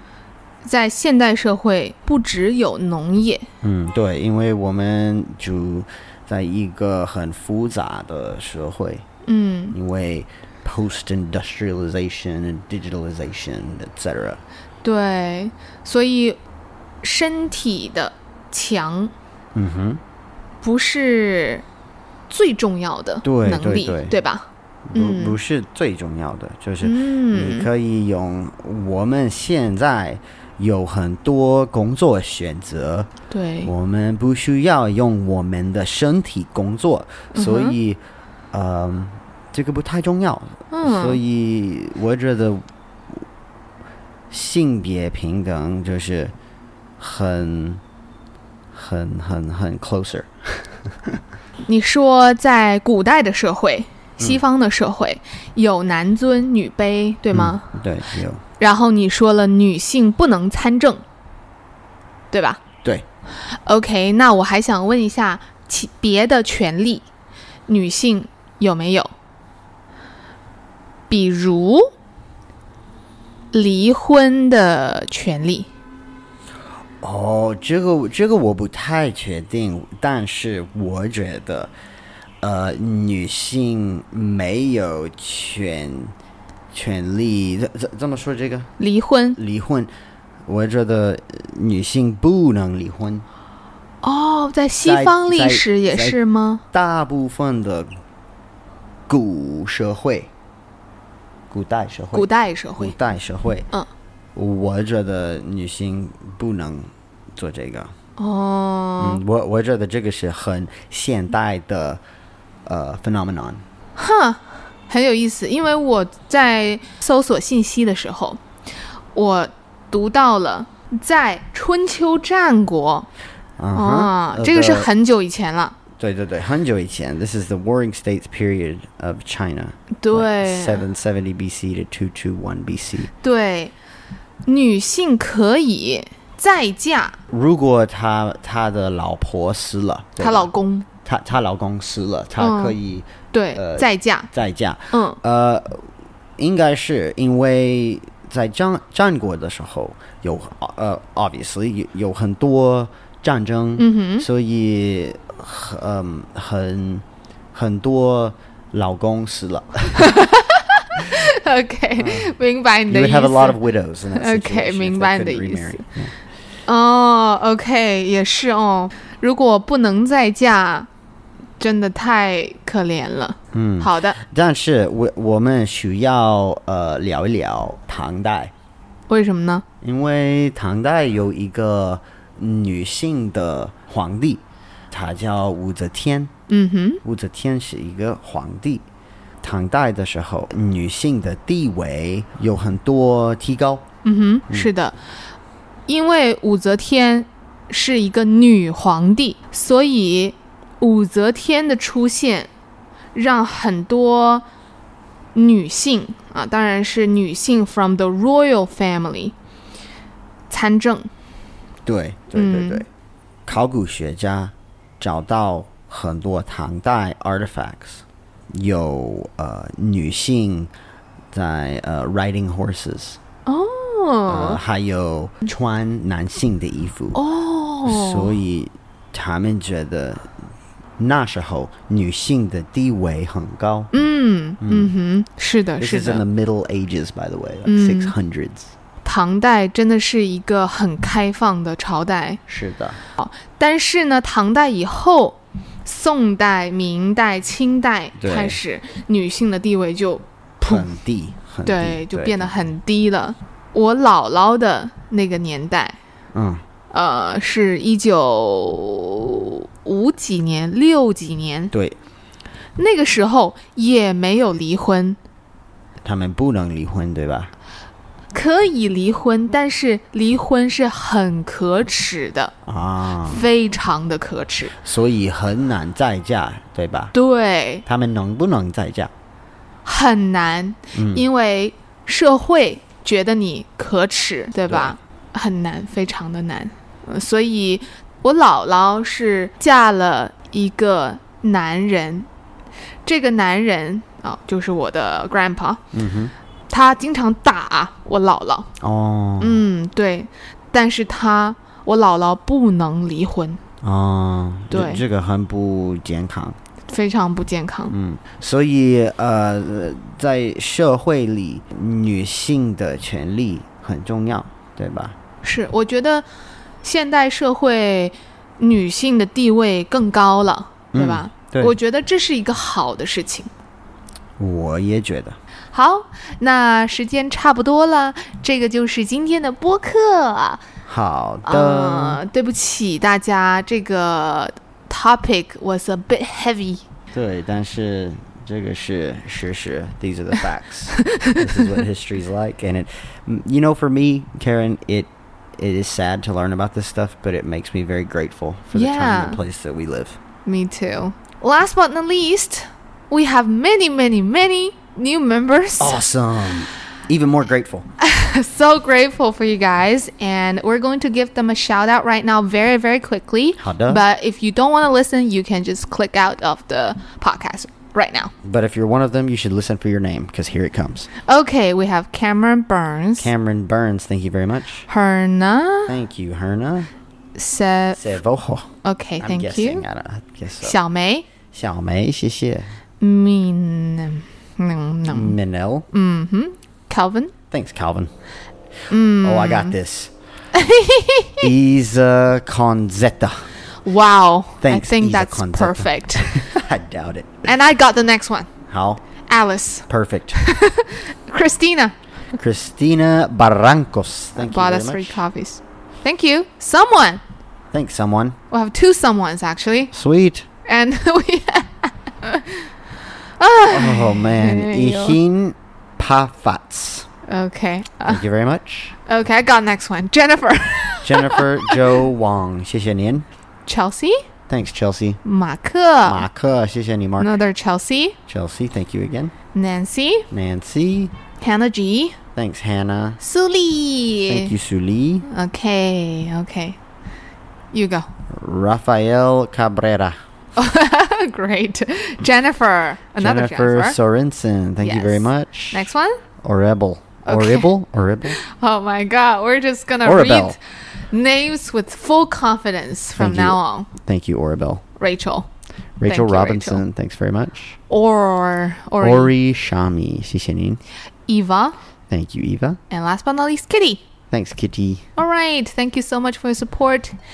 在现代社会，不只有农业，嗯，对，因为我们就在一个很复杂的社会，嗯，因为 post industrialization and digitalization etc. 对，所以身体的强嗯哼，不是最重要的对能对力，对吧？嗯不不是最重要的，就是你嗯可以用我们现在有很多工作选择，对，我们不需要用我们的身体工作，所嗯哼以，嗯、这个不太重要。嗯，所以我觉得性别平等就是很、很、很、很 closer。你说在古代的社会，嗯西方的社会、有男尊女卑，对吗？嗯对，有然后你说了女性不能参政，对吧对， ？OK，那我还想问一下，其别的权利，女性有没有？比如离婚的权利，哦，这个这个我不太确定，但是我觉得，呃，女性没有权权利，这这这么说这个离婚离婚，我觉得呃女性不能离婚。哦，在西在方历在史也在是吗？大部分的古社会、古代社会、古代社古会，代社会，嗯，我觉得女性不能做这个。哦，嗯，我我觉得这个是很现代的呃 phenomenon。很有意思，因为我在搜索信息的时候，我读到了在春秋战国嗯哼啊呃，这个是 the- 很久以前了，对对对，很久以前。This is the Warring States period of China, 对、 seven seventy BC to two two one BC. 对，女性可以再嫁如果她她的老婆死了，对她吧老公，她她老公死了，她嗯可以对，呃再嫁，再嫁。嗯呃，应该是因为在战战国的时候有呃，obviously 有有很多战争，嗯哼，所以很、嗯很很多老公死了。 OK，、明白你嗯的 You would 意思 have a。lot of widows in that Okay， situation if they 明白你的 couldn't 意思 remarry. 哦，OK，也是哦。如果不能再嫁，真的太可怜了。嗯，好的。但是我我们需要呃聊一聊唐代，为什么呢？因为唐代有一个女性的皇帝，她叫武则天。嗯哼，武则天是一个皇帝。唐代的时候，女性的地位有很多提高。嗯哼，是的，因为武则天是一个女皇帝，所以武则天的出现让很多女性啊，当然是女性 from the royal family 参政。对，对对嗯对。考古学家找到很多唐代 artifacts，有呃女性在呃 riding horses，呃，还有穿男性的衣服，哦所以他们觉得那时候女性的地位很高。嗯嗯哼，是的， This 是 is in 的，the Middle Ages, by the way, like 嗯 600s. 唐代真的是一个很开放的朝代，是的，但是呢，唐代以后，宋代、明代、清代对开始，女性的地位就很低，很低对就变得很低了。我姥姥的那个年代，嗯呃，是一九五几年、六几年，对，那个时候也没有离婚，他们不能离婚，对吧？可以离婚，但是离婚是很可耻的，啊，非常的可耻。所以很难再嫁，对吧？对，他们能不能再嫁？很难，嗯因为社会觉得你可耻，对吧？很难，非常的难。呃所以我姥姥是嫁了一个男人，这个男人啊、就是我的 grandpa，嗯哼，他经常打我姥姥。哦，嗯，对，但是他我姥姥不能离婚，哦，这嗯对这个很不健康。非常不健康。嗯，所以呃，在社会里，女性的权利很重要，对吧？是，我觉得现代社会女性的地位更高了，对吧？对，我觉得这是一个好的事情。我也觉得。好，那时间差不多了，这个就是今天的播客。啊好的，呃，对不起大家，这个 topic was a bit heavy。对，但是这个是事实。These are the facts. this is what history's like, and it, mm, you know, for me, Karen, it it is sad to learn about this stuff, but it makes me very grateful for the time Yeah. and place that we live. Me too. Last but not least, we have many, many, many new members. Awesome. Even more grateful. so grateful for you guys. And we're going to give them a shout out right now, very, very quickly. 好的。 But if you don't want to listen, you can just click out of the podcast right now. But if you're one of them, you should listen for your name because here it comes. Okay, we have Cameron Burns, Cameron Burns, thank you very much. Herna, Thank you, Herna. Se. Sevoho. Okay, I'm thank guessing. you. I, don't, I guess so. 小梅,小梅，谢谢。 Min, no, no. Minel. Mm. Calvin, Thanks, Calvin. Mm. Oh, I got this. Isa Conzetta. wow. I Thanks, think Eva that's Conzetta. perfect. I doubt it. and I got the next one. How? Alice, Perfect. Christina, Christina Barrancos. Thank bought you us very three much. coffees. Thank you. Someone. Thanks, someone. We'll have two someones actually, Sweet. and we Ah. Oh, man. There you go. Ihin Pafats. okay, uh, Thank you very much. okay. I got next one. Jennifer, Jennifer Joe Wong. 谢谢您. Chelsea, Thanks, Chelsea. 马克, Maka. 谢谢你, Mark. another Chelsea, Chelsea, thank you again. Nancy, Nancy. Hannah G, Thanks, Hannah. Thank Suli. you, Suli. Okay, okay. You go. Rafael Cabrera. Great, Jennifer. Another Jennifer, Jennifer. Sorensen. Thank you very Yes. much. next one. Oribel. Okay. Oribel? Oribel? Oh my God, we're just gonna Orabelle. read names with full confidence from Thank you. now on. Thank you, Oribel. Rachel. Rachel Thank you, Robinson. Thanks very much. Or or Ori Shami. Sishanin. Eva. Thank you, Eva. And last but not least, Kitty. Thanks, Kitty. All right. Thank you so much for your support.